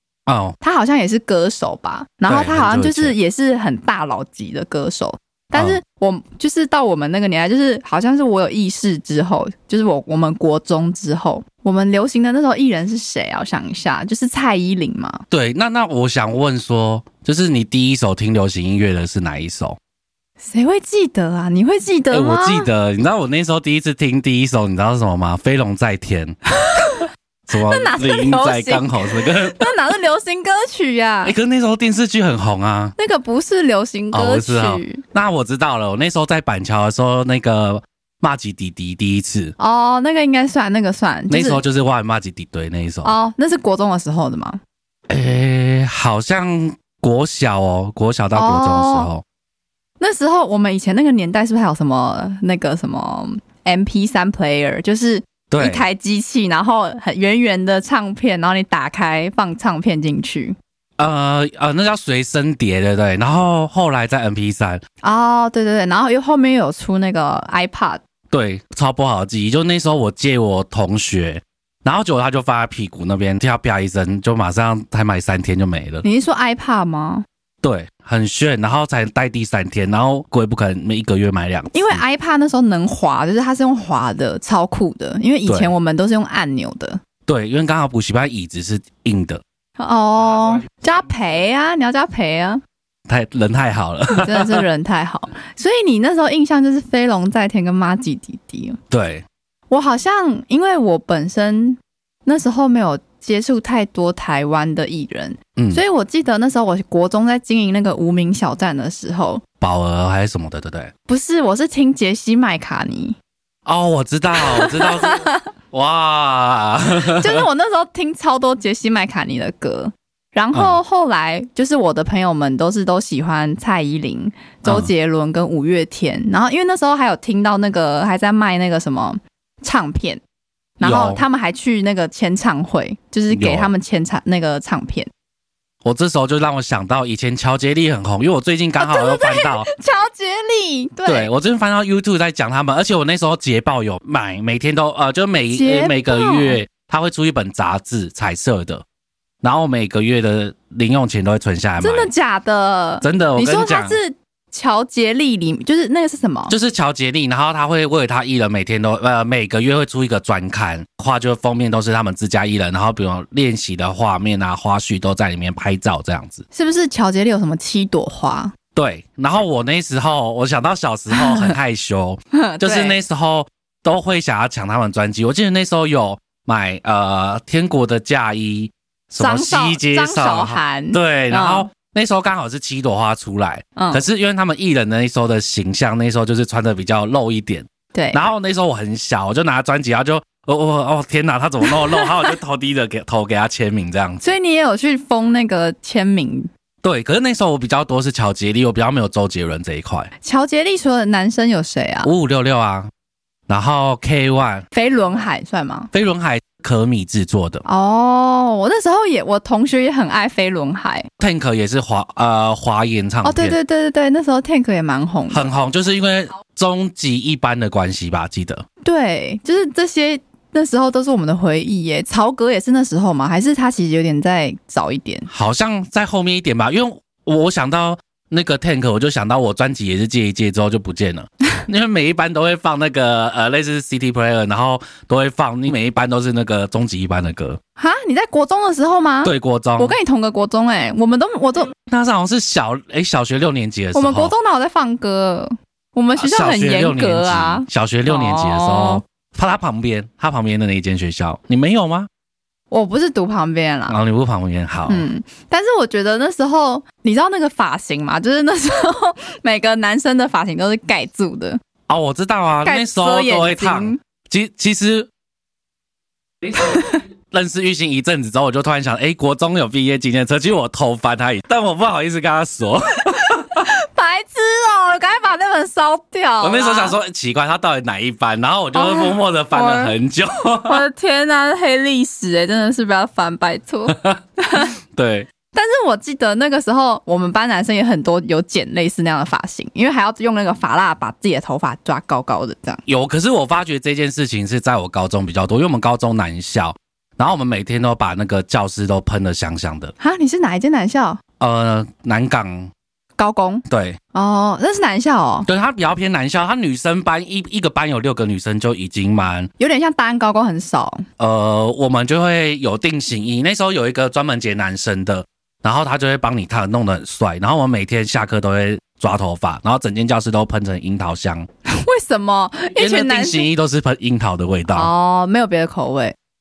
哦，她好像也是歌手吧，然后对她好像就很久是以前嗯也是很大佬级的歌手。但是我就是到我们那个年代，就是好像是我有意识之后，就是我我们国中之后，我们流行的那时候艺人是谁啊？我想一下，就是蔡依林嘛，对，那那我想问说，就是你第一首听流行音乐的是哪一首？谁会记得啊？你会记哎，得吗？我记。得，你知道我那时候第一次听第一首，你知道是什么吗？飞龙在天， 什么哪是林流在行刚好是个。那哪是流行歌曲呀、哎、可是那时候电视剧很红啊。那个不是流行哦歌我曲，知道那我知道了，我那时候在板桥的时候，那个骂吉弟弟第一次，哦那个应该算，那个算。就那是、时候就是哇骂吉弟对那一首。哎、哦，那是国中的时候的吗？好像国小哦，国小到国中的时候，哦那时候我们以前那个年代是不是还有什么那个什么 M P 三 player，就是一对，台机器，然后很圆圆的唱片，然后你打开放唱片进去。呃呃，那叫随身碟，对不对？然后后来在 MP 三，哦，对对对，然后又后面又有出那个 iPad，对，超不好的记忆。就那时候我借我同学，然后结果他就放在屁股那边，跳啪一声，就马上才买三天就没了。你是说 iPad 吗？对，很炫，然后才戴第三天，然后鬼不可能一个月买两次，因为 iPad 那时候能滑，就是它是用滑的，超酷的。因为以前对我们都是用按钮的。对，因为刚好补习班椅子是硬的，哦，叫他陪啊，你要叫他陪啊，太人太 好了。你真的是人太好。所以你那时候印象就是飞龙在天跟妈吉弟弟。对，我好像因为我本身那时候没有接触太多台湾的艺人，嗯，所以我记得那时候我国中在经营那个无名小站的时候，宝儿还是什么的，对不对？不是我是听杰西麦卡尼，哦，我知道，我知 道是，哇， 就是我那时候听超多杰西麦卡尼的歌，然嗯后后来就是我的朋友们都是都喜欢蔡依林、周杰伦跟五月天，嗯然后因为那时候还有听到那个还在卖那个什么唱片，然后有他们还去那个签唱会，就是给有他们签唱那个唱片。我这时候就让我想到以前乔杰利很红，因为我最近刚好啊又翻到，乔杰利，对，对我最近翻到 YouTube 在讲他们，而且我那时候捷报有买，每天都呃，就每捷呃报每个月他会出一本杂志，彩色的，然后每个月的零用钱都会存下来买，真的假的？真的，我你跟说讲他。是乔杰利里，就是那个是什么？就是乔杰利，然后他会为他艺人每天都呃每个月会出一个专刊，画就封面都是他们自家艺人，然后比如练习的画面啊、花絮都在里面拍照这样子。是不是乔杰利有什么七朵花？ 对，然后我那时候我想到小时候很害羞，就是对那时候都会想要抢他们专辑。我记得那时候有买呃天国的嫁衣，什么张韶西街张韶上，涵，对，然后嗯那时候刚好是七朵花出来，可嗯，是因为他们艺人那时候的形象，那时候就是穿的比较露一点。对，然后那时候我很小，我就拿专辑，然后就哦哦哦天哪，他怎么那么露？然后我就偷低着给偷给他签名这样子。所以你也有去封那个签名。对，可是那时候我比较多是乔杰利，我比较没有周杰伦这一块。乔杰利除了男生有谁啊？五五六六啊，然后 K One 飞轮海算吗？飞轮海可米制作的哦，我那时候也，我同学也很爱飞轮海。 ，Tank 也是华呃华研唱片，哦，对对对对对，那时候 Tank 也蛮红的。很红，就是因为终极一班的关系吧，记得对，就是这些，那时候都是我们的回忆耶。曹格也是那时候吗？还是他其实有点再早一点？好像在后面一点吧，因为我我想到。那个 Tank，我就想到我专辑也是借一借之后就不见 了，因为每一班都会放那个呃类似 City Player，然后都会放，你每一班都是那个终极一班的歌。哈，你在国中的时候吗？，对，国中，我跟你同个国中哎，我们都我都那时候好像是小诶、小学六年级的时我候，们国中哪有在放歌？我们学校很严格啊。小学六年级小学六年级的时候哦，他他旁边，他旁边的那一间学校，你没有吗？我不是读旁边然啦，后你不旁边好，嗯，但是我觉得那时候你知道那个发型吗？就是那时候每个男生的发型都是盖住的，哦，我知道啊，盖那时候遮都会眼烫睛。。其其实， 认识玉兴一阵子之后，我就突然想，哎，国中有毕业纪念册，其实我偷翻他一，但我不好意思跟他说，白痴哦、赶快把那本烧掉啦！我那时候想说，诶奇怪，他到底哪一班？然后我就默默的翻了很久。 我的天呐、是黑历史哎、真的是不要翻，拜 托。 对，但是我记得那个时候，我们班男生也很多有剪类似那样的发型，因为还要用那个发蜡把自己的头发抓高高的这样。有，可是我发觉这件事情是在我高中比较多，因为我们高中男校，然后我们每天都把那个教室都喷的香香的。哈，你是哪一间男校？呃，南港高工对哦，那是男校哦，对，它比较偏南校，它女生班一一个班有六个女生就已经蛮有点像大安高工很 少。呃，我们就会有定型衣。那时候有一个专门剪男生的，然后他就会帮你烫，弄得很帅。然后我们每天下课都会抓头发，然后整间教室都喷成樱桃香，为什么一因为群那定男型生？衣都是喷樱桃的味道。哦，没有别的口味。